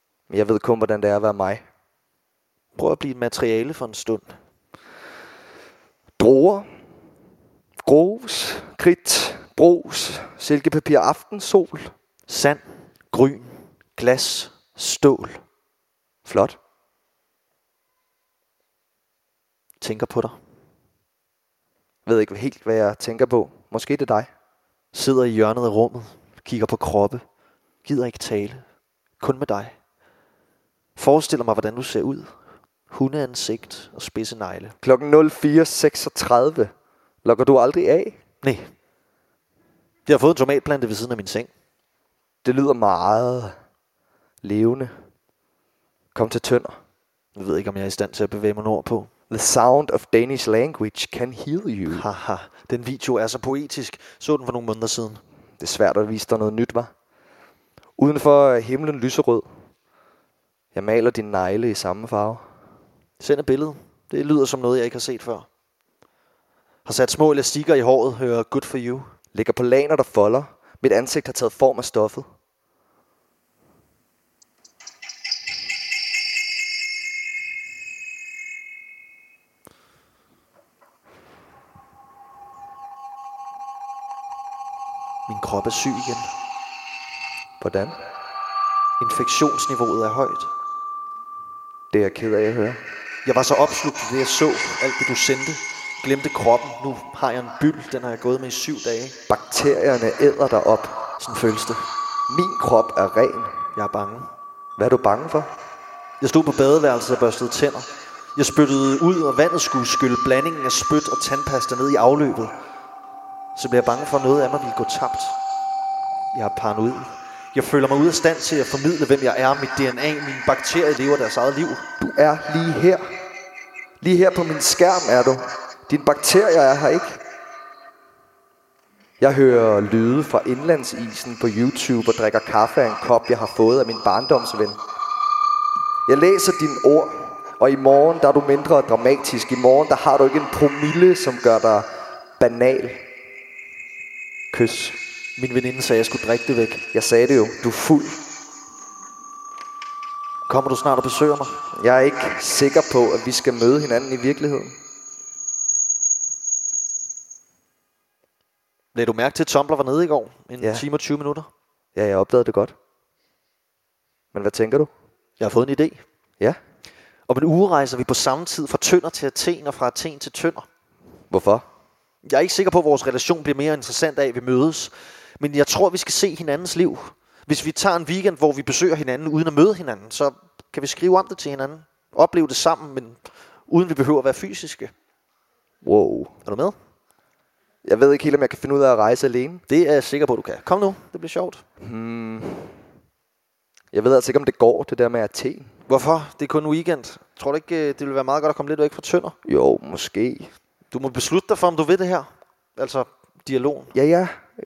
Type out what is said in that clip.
Men jeg ved kun, hvordan det er at være mig. prøv at blive et materiale for en stund. Droger. Grus, kridt, brus, silkepapir, aftensol. Sand, gryn, glas, stål. Flot. Tænker på dig. Ved ikke helt, hvad jeg tænker på. Måske det er dig. Sidder i hjørnet af rummet. Kigger på kroppe. Gider ikke tale. Kun med dig. Forestiller mig, hvordan du ser ud. Hundeansigt og spidse negle. Klokken 04.36. Logger du aldrig af? Nej. Jeg har fået en tomatplante ved siden af min seng. Det lyder meget levende. Kom til Tønder. Jeg ved ikke, om jeg er i stand til at bevæge mig nordpå. The sound of Danish language can heal you. Haha, den video er så poetisk. Så den for nogle måneder siden. Det er svært at vise dig noget nyt, var. Udenfor er himlen lyserød. Jeg maler din negle i samme farve. Send et billede. Det lyder som noget, jeg ikke har set før. Har sat små elastikker i håret, hører good for you. Ligger på laner, der folder. Mit ansigt har taget form af stoffet. Min krop er syg igen. Hvordan? Infektionsniveauet er højt. Det er jeg ked af at høre. Jeg var så opslugt i det, jeg så, alt det du sendte. Glemte kroppen. Nu har jeg en byld, den har jeg gået med i syv dage. Bakterierne æder dig op. Sådan føles det. Min krop er ren. Jeg er bange. Hvad er du bange for? Jeg stod på badeværelset og børstede tænder. Jeg spyttede ud, og vandet skulle skylle blandingen af spyt og tandpasta ned i afløbet. Så blev jeg bange for, at noget af mig ville gå tabt. Jeg er paranoid. Jeg føler mig ude af stand til at formidle, hvem jeg er, mit DNA, mine bakterier lever deres eget liv. Du er lige her. Lige her på min skærm er du. Dine bakterier er her ikke. Jeg hører lyde fra indlandsisen på YouTube og drikker kaffe af en kop, jeg har fået af min barndomsven. Jeg læser dine ord, og i morgen der er du mindre dramatisk. I morgen der har du ikke en promille, som gør dig banal. Kys. Min veninde sagde, at jeg skulle drikke det væk. Jeg sagde det jo, du er fuld. Kommer du snart og besøger mig? Jeg er ikke sikker på, at vi skal møde hinanden i virkeligheden. Lad du mærke til, at Tumblr var nede i går? En Ja. ja. time og 20 minutter. Ja, jeg opdagede det godt. Men hvad tænker du? Jeg har fået en idé. Ja. Om en uge rejser vi på samme tid fra Tønder til Athen og fra Athen til Tønder. Hvorfor? Jeg er ikke sikker på, at vores relation bliver mere interessant af, at vi mødes. Men jeg tror, vi skal se hinandens liv. Hvis vi tager en weekend, hvor vi besøger hinanden uden at møde hinanden, så kan vi skrive om det til hinanden. Opleve det sammen, men uden vi behøver at være fysiske. Wow. Er du med? Jeg ved ikke helt, om jeg kan finde ud af at rejse alene. Det er jeg sikker på, du kan. Kom nu, det bliver sjovt. Jeg ved altså ikke, om det går, det der med Athen. Hvorfor? Det er kun weekend. Tror du ikke, øh, det ville være meget godt at komme lidt væk fra Tønder? Jo, måske. Du må beslutte dig for, om du vil det her. Altså, dialogen. Ja, ja.